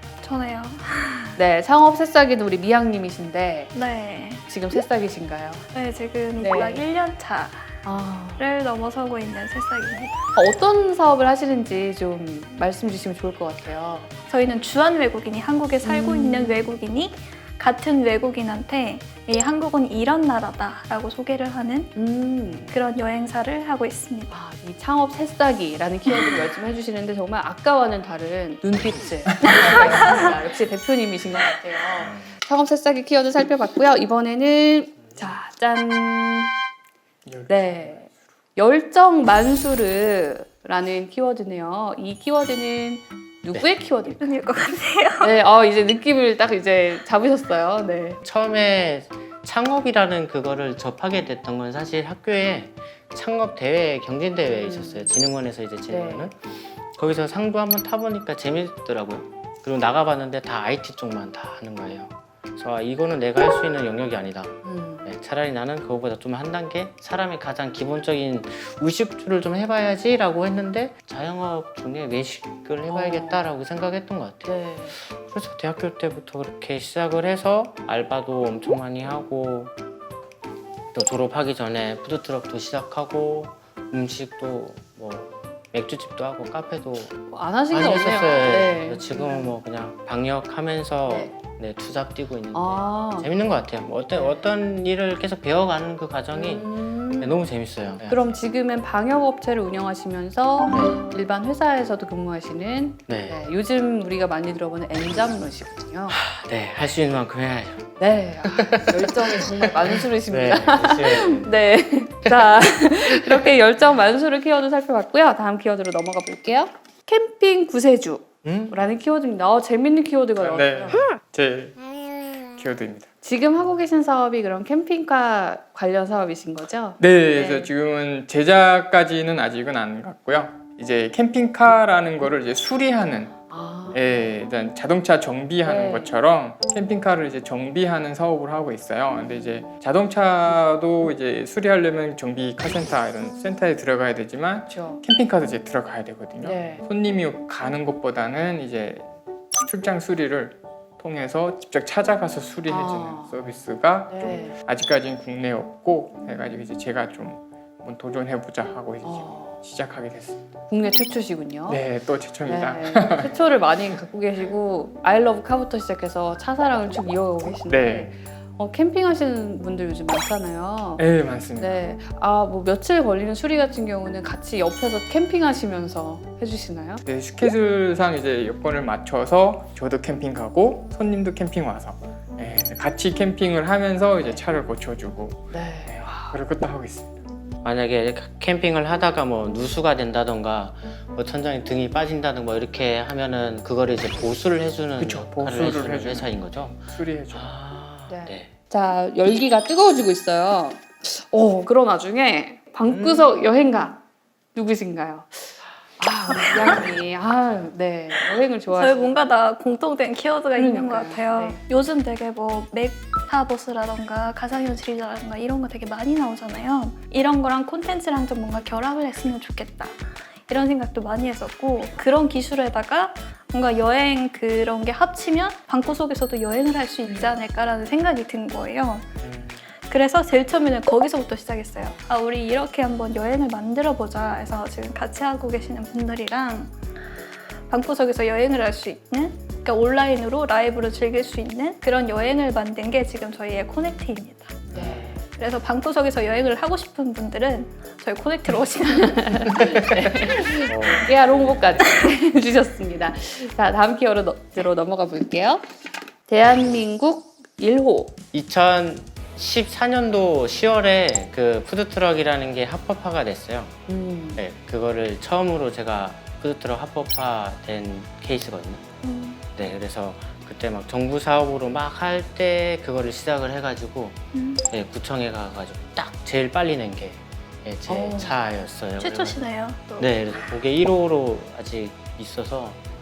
전에요. 네, 창업 새싹이는 우리 미양님이신데 네. 지금 새싹이신가요? 네, 지금 네. 입학 1년 차 를 아, 넘어서고 있는 새싹입니다. 어떤 사업을 하시는지 좀 말씀 주시면 좋을 것 같아요. 저희는 주한 외국인이 한국에 살고 음. 있는 외국인이 같은 외국인한테 이 한국은 이런 나라다라고 소개를 하는 음, 그런 여행사를 하고 있습니다. 아, 이 창업 새싹이라는 키워드를 말씀해 주시는데 정말 아까와는 다른 눈빛을 있습니다. 역시 대표님이신 것 같아요. 창업 새싹이 키워드 살펴봤고요. 이번에는 자, 짠. 네. 열정 만수르라는 키워드네요. 이 키워드는 누구의 키워드일까요? 뿐일 것 같아요. 네, 어, 이제 느낌을 딱 이제 잡으셨어요. 네. 처음에 창업이라는 그거를 접하게 됐던 건 사실 학교에 창업 대회 경진 대회에 음. 있었어요. 진흥원에서 이제 진행하는 네. 거기서 상도 한번 타보니까 재밌더라고요. 그리고 나가봤는데 다 IT 쪽만 다 하는 거예요. 그래서 아, 이거는 내가 할 수 있는 영역이 아니다. 음. 네, 차라리 나는 그거보다 좀 한 단계 사람의 가장 기본적인 의식주를 좀 해봐야지 라고 했는데 자영업 중에 외식을 해봐야겠다라고 생각했던 것 같아요. 네. 그래서 대학교 때부터 그렇게 시작을 해서 알바도 엄청 많이 하고 또 졸업하기 전에 푸드트럭도 시작하고 음식도 뭐 맥주집도 하고 카페도 안 하신 게 많이 없네요. 했었어요. 네. 그래서 지금은 뭐 그냥 방역하면서 네. 네, 투잡 뛰고 있는데 아. 재밌는 것 같아요. 뭐 어떤 어떤 일을 계속 배워가는 그 과정이 음. 네, 너무 재밌어요. 네. 그럼 지금은 방역 업체를 운영하시면서 네. 일반 회사에서도 근무하시는 네, 네, 요즘 우리가 많이 들어보는 엔잡러시군요. 네, 할 수 있는 만큼 해야죠. 네, 아, 열정이 정말 네, 만수르십니다. 열심히 네. 자, 이렇게 열정 만수르 키워드 살펴봤고요. 다음 키워드로 넘어가 볼게요. 캠핑 구세주 라는 음? 키워드입니다. 어, 재밌는 키워드가 네, 나왔어요. 제 키워드입니다. 지금 하고 계신 사업이 그럼 캠핑카 관련 사업이신 거죠? 네, 네. 그래서 지금은 제작까지는 아직은 안 갔고요. 이제 캠핑카라는 거를 이제 수리하는, 아, 예, 일단 자동차 정비하는 네. 것처럼 캠핑카를 이제 정비하는 사업을 하고 있어요. 근데 이제 자동차도 이제 수리하려면 정비 카센터 이런 센터에 들어가야 되지만 그렇죠. 캠핑카도 이제 들어가야 되거든요. 네. 손님이 가는 것보다는 이제 출장 수리를 통해서 직접 찾아가서 수리해주는 아. 서비스가 좀 네. 아직까지는 국내에 없고 해가지고 이제 제가 좀 한번 도전해보자 하고 이제 어, 시작하게 됐습니다. 국내 최초시군요. 네, 또 최초입니다. 네, 최초를 많이 갖고 계시고 아이러브 카부터 시작해서 차 사랑을 쭉 이어오고 계신데 네, 어, 캠핑하시는 분들 요즘 많잖아요. 네 많습니다. 네, 아뭐 며칠 걸리는 수리 같은 경우는 같이 옆에서 캠핑하시면서 해주시나요? 네, 스케줄상 이제 여건을 맞춰서 저도 캠핑 가고 손님도 캠핑 와서 네, 같이 캠핑을 하면서 이제 차를 고쳐주고 네. 네, 그런 것도 하고 있습니다. 만약에 캠핑을 하다가 뭐 누수가 된다던가 뭐 천장에 등이 빠진다든가 뭐 이렇게 하면은 그거를 이제 보수를 해주는 그쵸, 역할을 보수를 해주는 해주는. 회사인 거죠. 수리해줘. 아, 네. 네. 자 열기가 뜨거워지고 있어요. 오 그런 와중에 음. 방구석 여행가 누구신가요? 아 양이 아 네 여행을 저희 좋아하시는 뭔가 다 공통된 키워드가 있는 것 그러니까요. 같아요. 네. 요즘 되게 뭐 메타버스라던가 가상현실이라던가 이런 거 되게 많이 나오잖아요. 이런 거랑 콘텐츠랑 좀 뭔가 결합을 했으면 좋겠다. 이런 생각도 많이 했었고 그런 기술에다가 뭔가 여행 그런 게 합치면 방구석에서도 여행을 할 수 있지 않을까라는 생각이 든 거예요. 음, 그래서 제일 처음에는 거기서부터 시작했어요. 아, 우리 이렇게 한번 여행을 만들어 보자 해서 지금 같이 하고 계시는 분들이랑 방구석에서 여행을 할 수 있는, 그러니까 온라인으로 라이브로 즐길 수 있는 그런 여행을 만든 게 지금 저희의 코넥트입니다. 네. 그래서 방구석에서 여행을 하고 싶은 분들은 저희 코넥트로 오시면 어, 깨알 홍보까지 해주셨습니다. 자 다음 키워드로 넘어가 볼게요. 대한민국 1호 2014년도 10월에 그 푸드트럭이라는 게 합법화가 됐어요. 음. 네, 그거를 처음으로 제가 푸드트럭 합법화된 케이스거든요. 네, 그래서 그때 막 정부 사업으로 막 할 때 그거를 시작을 해가지고 음. 네, 구청에 가가지고 딱 제일 빨리 낸 게 제 어. 차였어요. 최초시네요. 또. 네, 그래서 그게 1호로 아직 있어서